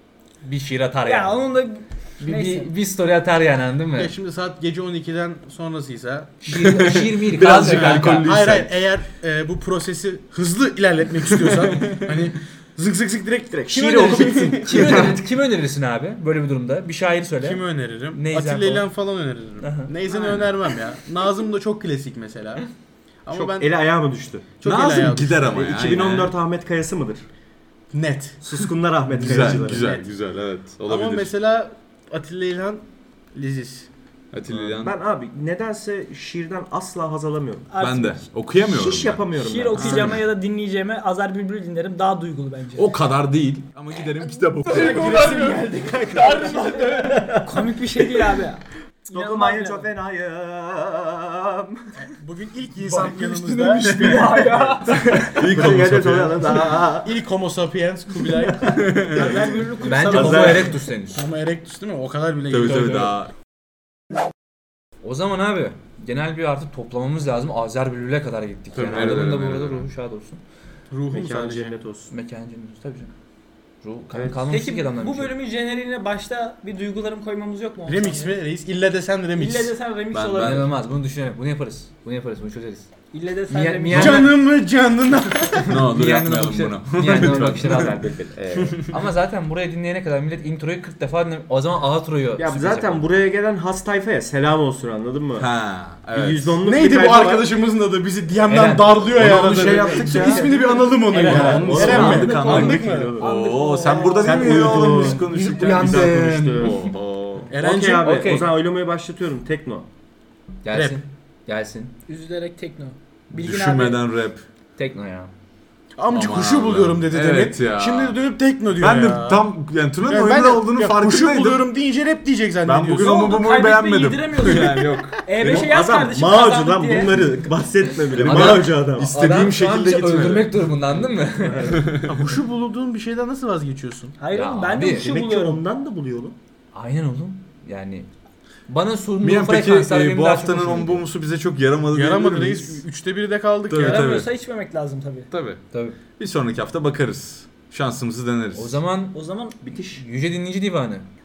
bir şiir atar Ya yani. onun da Bir, neyse. bir, bir story atar yani anladın mı? Ya şimdi saat gece 12'den sonrasıysa Şiir, şiir miyir? Birazcık kaldı kanka. alkollüysen. Hayır hayır eğer e, bu prosesi hızlı ilerletmek istiyorsan hani zık zık zık direkt direkt Kim şiir önerirsin? oku bitsin. Kim, önerir, kim önerirsin abi böyle bir durumda? Bir şair söyle. Kimi öneririm? Neyzen Atilla falan. İlhan falan öneririm. Aha. Neyzen'i önermem ya. Nazım da çok klasik mesela. Ama Çok ben ele ayağı mı düştü? çok el ayağı- Nazım gider ama ya. 2014 Ahmet Kayası mıdır? net. Suskunlar Ahmet Güzel, Kayacıları. güzel, Evet. güzel evet. Ama Olabilir. mesela Atilla İlhan Liziz. Atilla İlhan. Ben abi nedense şiirden asla haz alamıyorum. artık Ben de. Okuyamıyorum. Şiş ben. yapamıyorum Şiir ben. okuyacağıma ya da dinleyeceğime Azar Bülbül dinlerim daha duygulu bence. O kadar değil. Ama giderim kitap okurum. Komik bir şey değil abi. Dokunmayın çok fenayım. Bugün ilk insan yanımızda. yanımızda. Dokunmayın İyi kalmış. çok fenayım. ilk homo sapiens Kubilay. Azar Bülbül kutsal Bence Homo Pazar- erectus henüz. Homo erectus değil mi? O kadar bile Tabii gidiyor. tabii daha. O zaman abi genel bir artık toplamamız lazım. Azer Bülbül'e kadar gittik. Tabii, yani nerelere, adamın da bu nerelere. arada ruhu şad olsun. Ruhum Mekanı sadece. cennet olsun. Mekan cennet tabii canım. Ruh kan Evet. kalmamış ki Peki adamdan bir bu şey. bölümün jeneriğine başta bir duygularım koymamız yok mu? Remix mi? Reis illa desen remix. İlle desen remix Ben- olabilir. İnanılmaz bunu düşünelim. Bunu yaparız. Bunu yaparız. Bunu çözeriz. İlle desen Mia- remix. Mia- Canımı canına. Ne olur Bir yandan yapmayalım bakışlar- bunu. Bir yandan bakışlar abi. Azer Bülbül, evet. Ama zaten buraya dinleyene kadar millet introyu 40 defa dinlemiş. O zaman outroyu ya sıkacak. zaten buraya gelen has tayfaya selam olsun anladın mı? Ha, Bir evet. Yüzde Neydi bu arkadaşımızın adı? Bizi DM'den Eren. darlıyor Ona ya. bir arada. şey yaptık ya. İsmini bir analım onun Eren. ya. Onu Eren mi? andık, andık. Oo, sen burada Sen değil mi ya? uyudun. Biz konuşurken Uyandın. güzel konuştuk. Oo. Okey Eren'cim. abi okey. o zaman oylamayı başlatıyorum tekno. Gelsin. Gelsin. Üzülerek tekno. Bilgin abi. Düşünmeden rap. Tekno ya. Amca Aman kuşu abi. buluyorum dedi Evet demin. ya. Şimdi dönüp tekno diyor Ben ya. de tam yani Tuna'nın Yani ben oyunda de- olduğunu ya farkındaydım. Kuşu buluyorum deyince rap diyecek Ben bugün zannediyorsun. onu oldu? bunu Kaybetmeyi beğenmedim. yediremiyorsun yani. Yok. E5'e Oğlum E yaz adam kardeşim mağacı lan kazandık diye. bunları bahsetme bile. Adam- Mağacı adam. İstediğim Adam şu an şekilde bizi gitmedi. öldürmek durumundan anladın mı? Ya Kuşu bulduğun bir şeyden nasıl vazgeçiyorsun? Hayır Ya oğlum ben abi, de kuşu Demek ki buluyorum. ondan da buluyor oğlum. Aynen oğlum. Yani bana sunduğu Miyan peki frekanslar e, benim bu daha çok haftanın hoşuma gidiyor. ombumusu bize çok yaramadı Yaramadı diyebilir reis. miyiz? Üçte birde kaldık Tabii, ya. tabii. Yaramıyorsa içmemek lazım tabii. Tabii. Tabii. Bir sonraki hafta bakarız. Şansımızı deneriz. O zaman O zaman Bitiş. Yüce Dinleyici Divanı.